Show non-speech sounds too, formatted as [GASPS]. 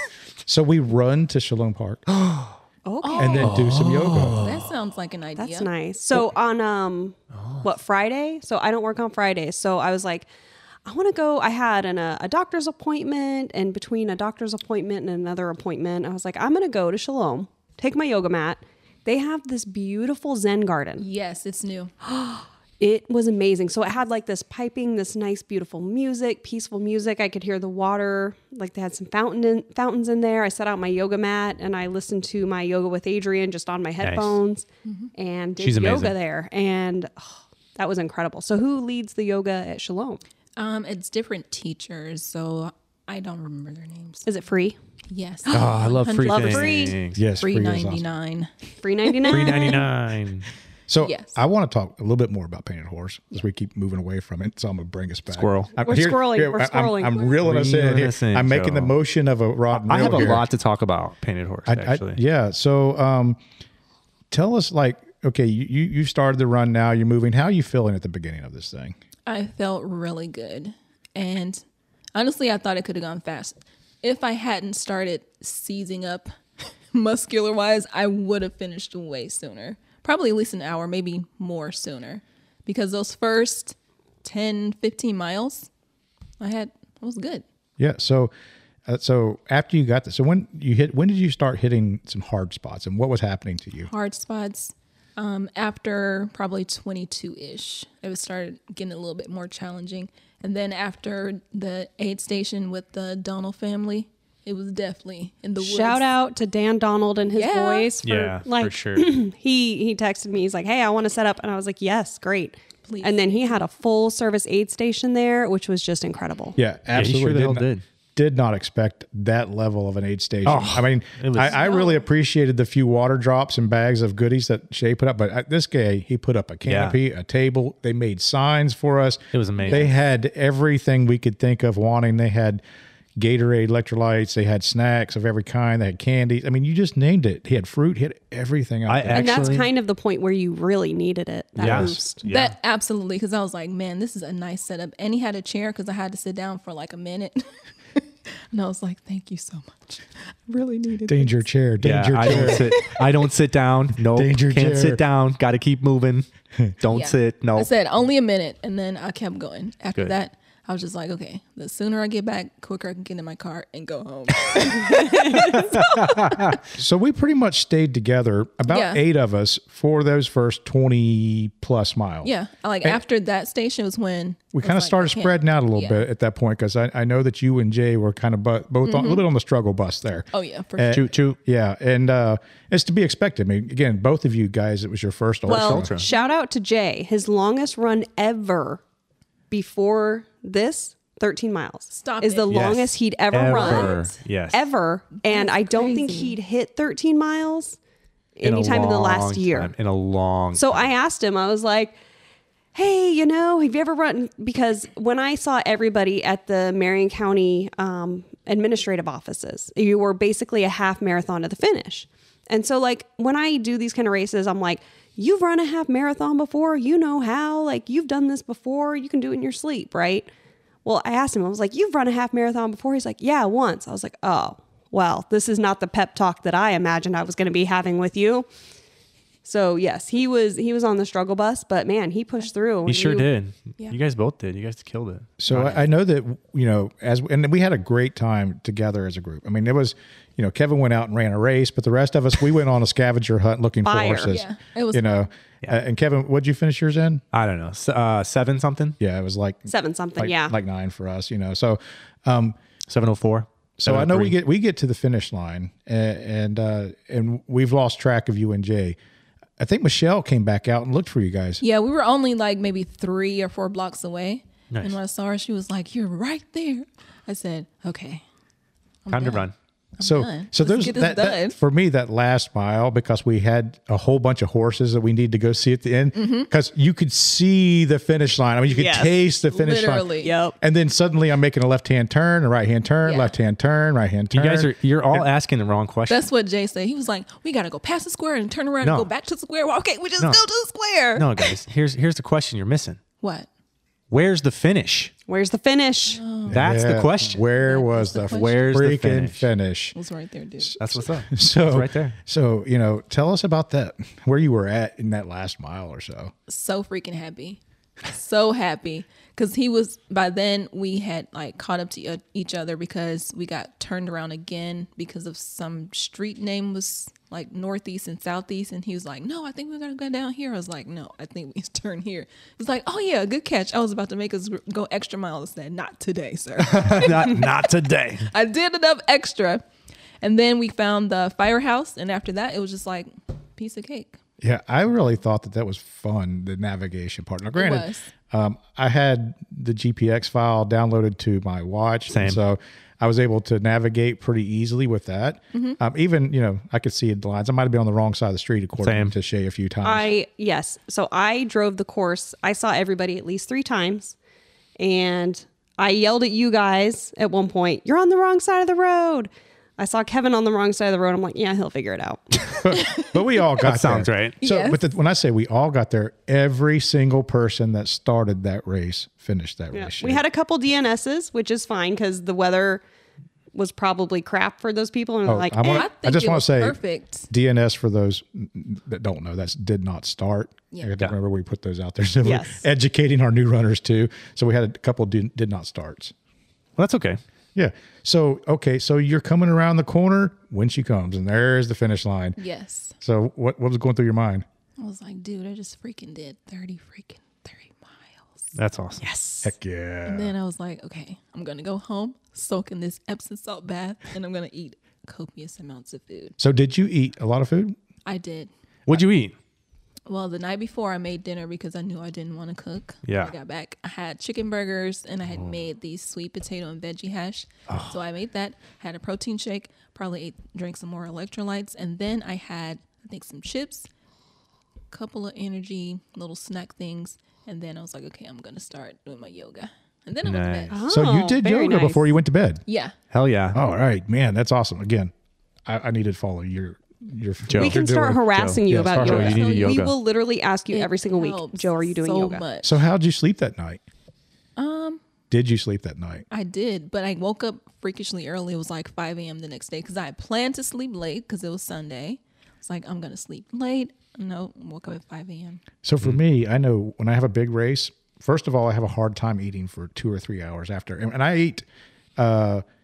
So we run to Shalom Park Okay. and then do some yoga. that sounds like an idea. That's nice. So on um what Friday? So I don't work on Fridays. So I was like, I want to go. I had an, uh, a doctor's appointment, and between a doctor's appointment and another appointment, I was like, I'm gonna go to Shalom, take my yoga mat. They have this beautiful Zen garden. Yes, it's new. It was amazing. So it had like this piping, this nice, beautiful music, peaceful music. I could hear the water. Like they had some fountain in, fountains in there. I set out my yoga mat and I listened to my yoga with Adrian just on my headphones and did She's yoga amazing. there. And oh, that was incredible. So who leads the yoga at Shalom? Um, it's different teachers, so I don't remember their names. Is it free? [GASPS] Yes. Oh, I love free Love things. free. Yes, free Three is ninety awesome. nine. Free ninety nine. Three ninety nine. So Yes. I want to talk a little bit more about painted horse as we keep moving away from it. So I'm gonna bring us back. Squirrel. I'm, We're squirreling, we're I- I'm- squirreling. I'm, reeling us in. Reeling Here. us in, I'm making the Joe. motion of a rotten. [LAUGHS] I have reel a here. lot to talk about painted horse. I- I- actually, yeah. So um, tell us, like, okay, you you you started the run now. You're moving. How are you feeling at the beginning of this thing? I felt really good, and honestly, I thought it could have gone fast. If I hadn't started seizing up, [LAUGHS] muscular wise, I would have finished way sooner. Probably at least an hour, maybe more sooner, because those first 10, 15 miles, I had I was good. Yeah. So. Uh, so after you got this, so when you hit, when did you start hitting some hard spots, and what was happening to you? hard spots um, after probably 22 ish. It was started getting a little bit more challenging. And then after the aid station with the Donald family, it was definitely in the woods. Shout out to Dan Donald and his Yeah. boys. For, yeah, like, [CLEARS THROAT] for sure. he he texted me. He's like, "Hey, I want to set up," and I was like, "Yes, great." Please. And then he had a full service aid station there, which was just incredible. Yeah, absolutely. sure the hell not- did. Oh, did not expect that level of an aid station. I mean, it was- I, I really appreciated the few water drops and bags of goodies that Shay put up, but uh, this guy, he put up a canopy, a table. They made signs for us. It was amazing. They had everything we could think of wanting. They had Gatorade electrolytes. They had snacks of every kind. They had candies. I mean, you just named it. He had fruit. He had everything. Out I there. and that's Actually- kind of the point where you really needed it. That Yes. boost. Yeah. That absolutely, because I was like, man, this is a nice setup. And he had a chair because I had to sit down for like a minute. [LAUGHS] and I was like, thank you so much. I really needed danger chair. Danger yeah, I chair. don't sit. I don't sit [LAUGHS] down. No, Danger can't chair. sit down. Got to keep [LAUGHS] moving. Don't Yeah. sit. No, I said only a minute, and then I kept going. After Good. that, I was just like, okay, the sooner I get back, quicker I can get in my car and go home. So we pretty much stayed together, about Yeah. eight of us, for those first 20 plus miles. yeah, like after that station was when We I was kind of like, started okay. spreading out a little Yeah. bit at that point because I, I know that you and Jay were kind of bu- both on, a little bit on the struggle bus there. Mm-hmm. Oh yeah, for Uh, sure. Choo, choo. Yeah. And uh, it's to be expected. I mean, again, both of you guys, it was your first ultra. Well, shout out to Jay, his longest run ever before this, 13 miles. Stop is it. the Yes. longest he'd ever, Ever. run. Yes. Ever. And I don't think he'd hit 13 miles a anytime in the long last year. time, in a long. So I asked him, I was like, hey, you know, have you ever run? Because when I saw everybody at the Marion County um, administrative offices, you were basically a half marathon to the finish. And so, like, when I do these kind of races, I'm like, you've run a half marathon before, you know how, like, you've done this before, you can do it in your sleep, right? Well, I asked him, I was like, you've run a half marathon before? He's like, yeah, once. I was like, oh, well, this is not the pep talk that I imagined I was going to be having with you. So yes, he was he was on the struggle bus, but man, he pushed through. you sure did. Yeah. You guys both did. You guys killed it. So I, I know that you know as and we had a great time together as a group. I mean, it was you know Kevin went out and ran a race, but the rest of us we went on a scavenger hunt looking Fire. for horses. Yeah, it was you know, uh, and Kevin, what'd you finish yours in? I don't know. s- Uh, seven something. Yeah, it was like Seven something, like, yeah. like nine for us. You know, so um, Seven oh four. so I know we get we get to the finish line, and and, uh, and we've lost track of you and Jay. I think Michelle came back out and looked for you guys. Yeah, we were only like maybe three or four blocks away, and when I saw her, she was like, "You're right there." I said, "Okay, time to run. so done. so Let's there's get this that, that- done. for me that last mile because we had a whole bunch of horses that we need to go see at the end Mm-hmm. because you could see the finish line. I mean, you could Yes. taste the finish Literally. line. Yep. And then suddenly I'm making a left hand turn, a right hand turn, Yeah. left hand turn, right hand You turn. guys are you're all asking the wrong question. That's what Jay said. He was like, "We gotta go past the square and turn around No. and go back to the square. Why can't we just No. go to the square?" no, guys. Here's here's the question you're missing. What? Where's the finish? Where's the finish? Oh, That's the Yeah. question. Where was the question. Where's the freaking finish? finish? It was right there, dude. That's [LAUGHS] what's [LAUGHS] up. So It's right there. So you know, tell us about that. Where you were at in that last mile or so. so freaking happy so happy because he was by then we had like caught up to e- each other because we got turned around again because of some street name was like northeast and southeast and he was like no i think we're gonna go down here i was like no i think we [LAUGHS] turn here he's like oh yeah good catch i was about to make us r- go extra miles I said not [LAUGHS] today sir not not today. i did enough extra and then we found the firehouse and after that it was just like piece of cake Yeah, I really thought that that was fun, the navigation part. Now, granted, was. um, I had the GPX file downloaded to my watch, Same. and so I was able to navigate pretty easily with that. Um, even you know, I could see the lines. I might have been on the wrong side of the street, according Same. to Shay, a few times. I yes. So I drove the course. I saw everybody at least three times, and I yelled at you guys at one point. You're on the wrong side of the road. I saw Kevin on the wrong side of the road. I'm like, yeah, he'll figure [LAUGHS] it out. [LAUGHS] but we all got That sounds there. right. So, Yes. but the, when I say we all got there, every single person that started that race finished that race. we had a couple DNSs, which is fine because the weather was probably crap for those people. And Oh, like, I eh, want- i think just it wanna was say- perfect DNS for those that don't know, that's did not start. I don't remember we put those out there. [LAUGHS] So we're Yes. educating our new runners too. So we had a couple did, did not starts. Well, that's okay. Yeah. So, okay. So you're coming around the corner when she comes and there's the finish line. yes So what, what was going through your mind? I was like, dude, I just freaking did 30 freaking 30 miles. That's awesome. Heck yeah. And then I was like, okay, I'm going to go home, soak in this Epsom salt bath, and I'm going to eat copious amounts of food. So did you eat a lot of food? I did. What'd you eat? Well, the night before I made dinner because I knew I didn't want to cook. Yeah. When I got back. I had chicken burgers and I had made these sweet potato and veggie hash. So I made that, had a protein shake, probably ate, drank some more electrolytes, and then I had, I think, some chips, couple of energy little snack things, and then I was like, okay, I'm gonna start doing my yoga, and then I went to bed. oh, so you did very yoga nice. before you went to bed. Yeah, Hell yeah. All right, man. That's awesome. Again, I, I need to follow your, your, Joe. We what you're can start doing. harassing you Yeah, about start yoga. harassing you. You need to We yoga. will literally ask you every single week, helps Joe, are you doing so yoga? Much. So how'd you sleep that night? did you sleep that night? I did, but I woke up freakishly early. It was like 5 a.m. the next day because I had planned to sleep late because it was Sunday. It's like, I'm going to sleep late. No, woke up at 5 a.m. So for me, I know when I have a big race, first of all, I have a hard time eating for two or three hours after. And, and I ate uh,